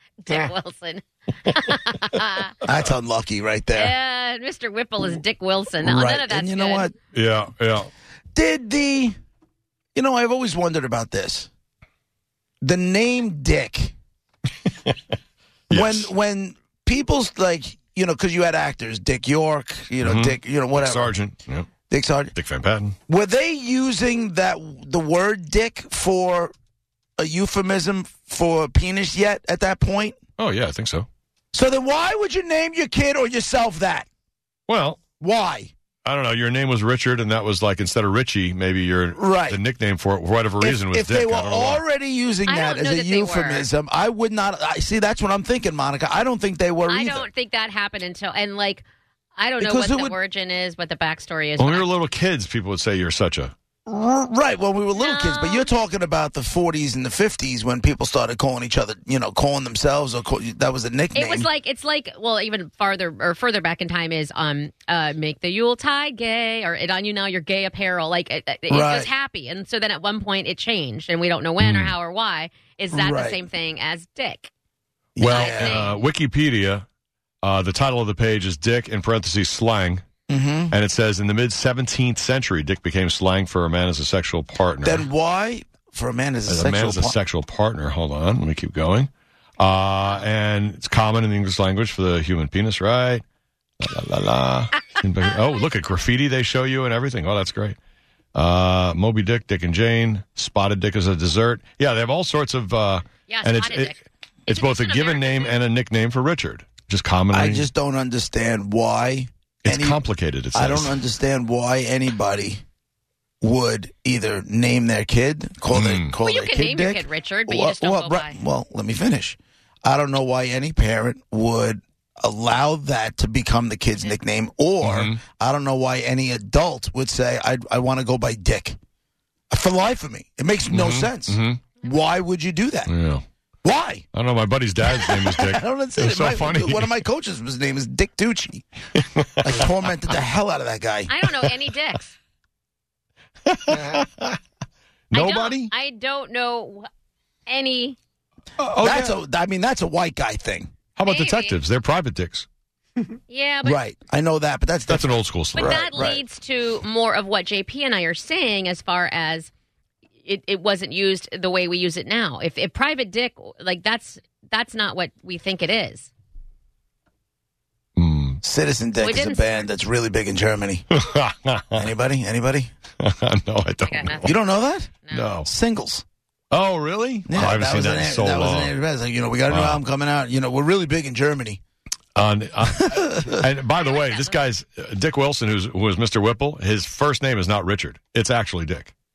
Dick Wilson. That's unlucky, right there. And Mr. Uh, Whipple is Dick Wilson. Now, right, None of that's and you know good. what? Yeah, yeah. Did the, you know, I've always wondered about this. The name Dick. Yes. When when people's like you know because you had actors Dick York, you know Mhm. Dick, you know whatever Sergeant, yeah. Dick Sargent. Dick Van Patten. Were they using that the word "dick" for a euphemism for penis yet at that point? Oh yeah, I think so. So then, why would you name your kid or yourself that? Well, Why? I don't know. Your name was Richard, and that was like instead of Richie, maybe your Right. the nickname for it for whatever reason if, was if Dick. they were I don't know why. already using I that don't as know a that they were. euphemism, I would not. I see. That's what I'm thinking, Monica. I don't think they were I either. don't think that happened until and like I don't Because know it what the would- origin is, what the backstory is. when we but were little kids, people would say you're such a R- Right when we were little kids, but No. you're talking about the 40s and the 50s when people started calling each other, you know, calling themselves or call, that was a nickname. It was like it's like well, even farther or further back in time is um uh make the Yuletide gay or it on you now your gay apparel like it, it- it's Right. just happy and so then at one point it changed and we don't know when or how or why is that Right. the same thing as Dick? Well, Yeah. uh, Wikipedia, uh, the title of the page is Dick in parentheses slang, hmm and it says in the mid 17th century, Dick became slang for a man as a sexual partner. Then why, for a man as a as a sexual man as a part- sexual partner. Hold on, let me keep going. Uh, and it's common in the English language for the human penis, right? La la la. la. oh, look at graffiti they show you and everything. Oh, that's great. Uh, Moby Dick, Dick and Jane, Spotted Dick as a dessert. Yeah, they have all sorts of. Uh, Yeah, and it's Spotted Dick. it's, both a an given American name name. and a nickname for Richard. Just commonly, I just don't understand why. it's any- complicated. It says. I don't understand why anybody would either name their kid, call their Mm. call Well, you their can kid name dick, your kid Richard, but you just don't go right- by. well, let me finish. I don't know why any parent would allow that to become the kid's Mm-hmm. nickname, or Mhm. I don't know why any adult would say I I want to go by Dick. For the life of me, it makes no sense. Mhm. Mm. Why would you do that? Yeah. Why? I don't know. My buddy's dad's name is Dick. I don't understand. It's so My- funny. One of my coaches, his name is Dick Ducci. I tormented the hell out of that guy. I don't know any dicks. Nobody? I don't, I don't know wh- any. Oh, that's a. I mean, that's a white guy thing. How about Maybe. detectives? They're private dicks. Yeah, but right. I know that, but that's That's an old school But story. that leads to more of what JP and I are saying as far as it, it wasn't used the way we use it now. If, if private dick, like that's that's not what we think it is. Citizen We Dick is a didn't- band that's really big in Germany. Anybody? Anybody? no, I don't. You don't know that? No. Singles. Oh, really? Yeah, Oh, I haven't that seen was that an in ad- so that Was long. an ad- it was like, you know, we got a new Wow. album coming out. You know, we're really big in Germany. On, on- and by the way, this guy's uh, Dick Wilson, who's who was Mr. Whipple. His first name is not Richard; it's actually Dick.